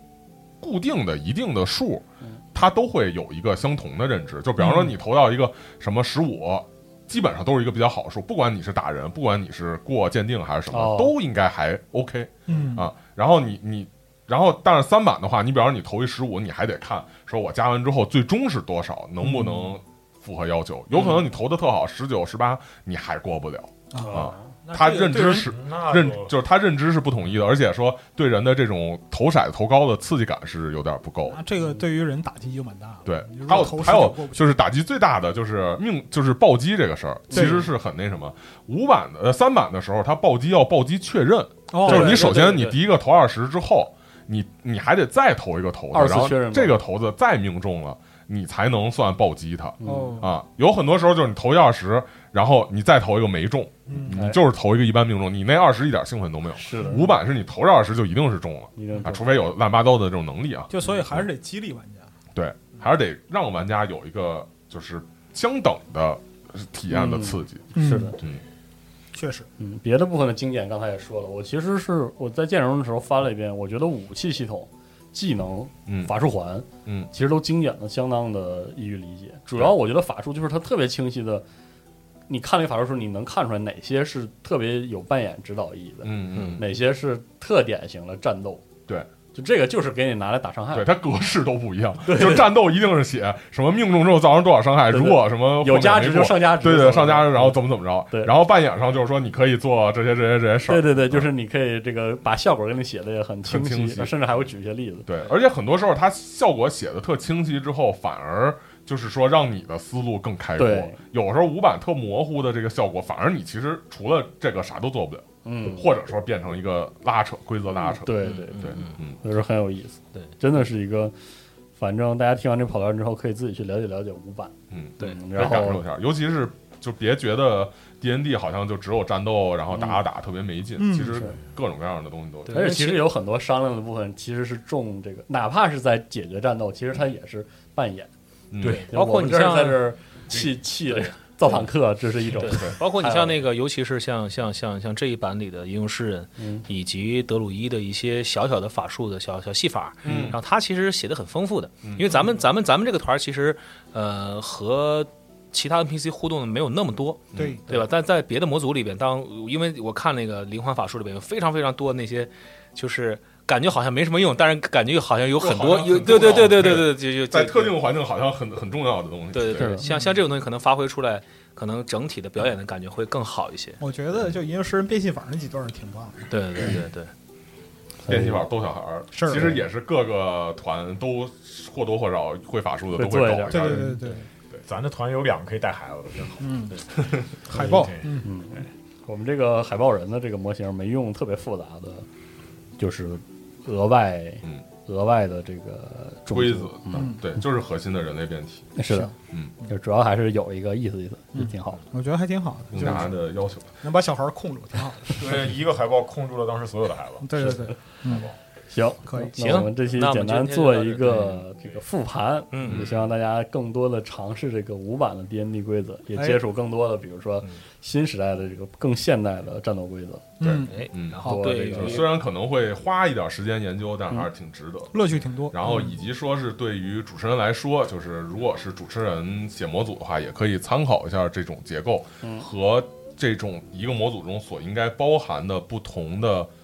固定的一定的数嗯，它都会有一个相同的认知。就比方说嗯你投到一个什么十五。基本上都是一个比较好的数，不管你是打人，不管你是过鉴定还是什么，哦都应该还 OK。嗯，啊，然后你你，然后但是三版的话，你比方说你投一十五，你还得看说我加完之后最终是多少，能不嗯能符合要求？有可能你投的特好，十九、十八你还过不了，啊他认知是那认就就是他认知是不统一的，而且说对人的这种投骰子投高的刺激感是有点不够的。那这个对于人打击就蛮大的。嗯对啊你如，果还有投还19有过不去就是打击最大的就是命就是暴击这个事儿，其对实是很那什么。五版的呃三版的时候，它暴击要暴击确认，哦，就是对你首对先对你对第一个投二十之后，你你还得再投一个投子，二次然后确认吗这个投子再命中了，你才能算暴击它嗯哦，啊。有很多时候就是你投一二十，然后你再投一个没中，嗯，你哎就是投一个一般命中，你那二十一点兴奋都没有。是的，五版是你投这二十就一定是中了一定啊，除非非有乱八糟的这种能力啊，就所以还是得激励玩家。对，还是得让玩家有一个就是相等的体验的刺激。嗯是的，嗯，确实，嗯，别的部分的经典刚才也说了，我其实是我在见容的时候翻了一遍，我觉得武器系统、技能、嗯法术环，嗯其实都经典的相当的易于理解。主要我觉得法术就是它特别清晰的，你看那个法术的时候，你能看出来哪些是特别有扮演指导意义的，嗯嗯，哪些是特典型的战斗。对，就这个就是给你拿来打伤害嗯对，它格式都不一样，就战斗一定是写什么命中之后造成多少伤害，对如对果什么有后面价没值过就上价值，对对，上家然后走。怎么怎么着，对然后扮演上就是说你可以做这些这些这些事对儿，嗯对对，就是你可以这个把效果给你写的也很清晰，清晰甚至还会举一些例子。对，而且很多时候它效果写的特清晰之后，反而就是说让你的思路更开阔对。有时候五版特模糊的这个效果，反而你其实除了这个啥都做不了，嗯，或者说变成一个拉扯规则拉扯。对对对，对，嗯，就是很有意思。对，真的是一个，反正大家听完这跑团之后，可以自己去了解了解五版。嗯对来然感受后一下，尤其是就别觉得 D N D 好像就只有战斗，然后打打打特别没劲，嗯其实是各种各样的东西都有。对而且其实有很多商量的部分，其实是重这个，哪怕是在解决战斗，其实它也是扮演。嗯对，就是包括我们你这儿像在这儿气气对造坦克，这是一种对对，包括你太好像那个，尤其是像像像像这一版里的吟游诗人，嗯以及德鲁伊的一些小小的法术的小小戏法，嗯然后他其实写的很丰富的，因为咱们咱们咱们这个团儿其实呃和其他 NPC 互动的没有那么多，嗯对，对吧？但在别的模组里边，当因为我看那个灵幻法术里边有非常非常多那些，就是感觉好像没什么用，但是感觉好像有很又好多像有很对对重要对对对对，就就在就特定环境好像很很重要的东西。对对是对，像像这种东西可能发挥出来，可能整体的表演的感觉会更好一些。我觉得就《吟游诗人》变戏法那几段儿挺棒嗯的。对对对对，练习法逗小孩儿，是其实也是各个团都或多或少会法术的会都做一会点搞儿对对对对对，咱这团有两个可以带孩子的，真好。嗯，海报对对，嗯，嗯，我们这个海豹人的这个模型没用特别复杂的，就是额外、嗯额外的这个种族规则，嗯，对，就是核心的人类变体，是的，嗯，就主要还是有一个意思意思，也嗯挺好的。我觉得还挺好的，更就加是的要求。能把小孩儿控住，挺好的。就是一个海报控住了当时所有的孩子。对对对，嗯行，可以那我们这期简单做一个这个复盘，嗯也希望大家更多的尝试这个五版的 D N D 规则，也哎接触更多的，比如嗯说新时代的这个更现代的战斗规则。嗯，哎，嗯然好后对这就是于虽然可能会花一点时间研究，但还是挺值得的。乐趣挺多。嗯然后以及说是对于主持人来说，就是如果是主持人写模组的话，也可以参考一下这种结构嗯和这种一个模组中所应该包含的不同的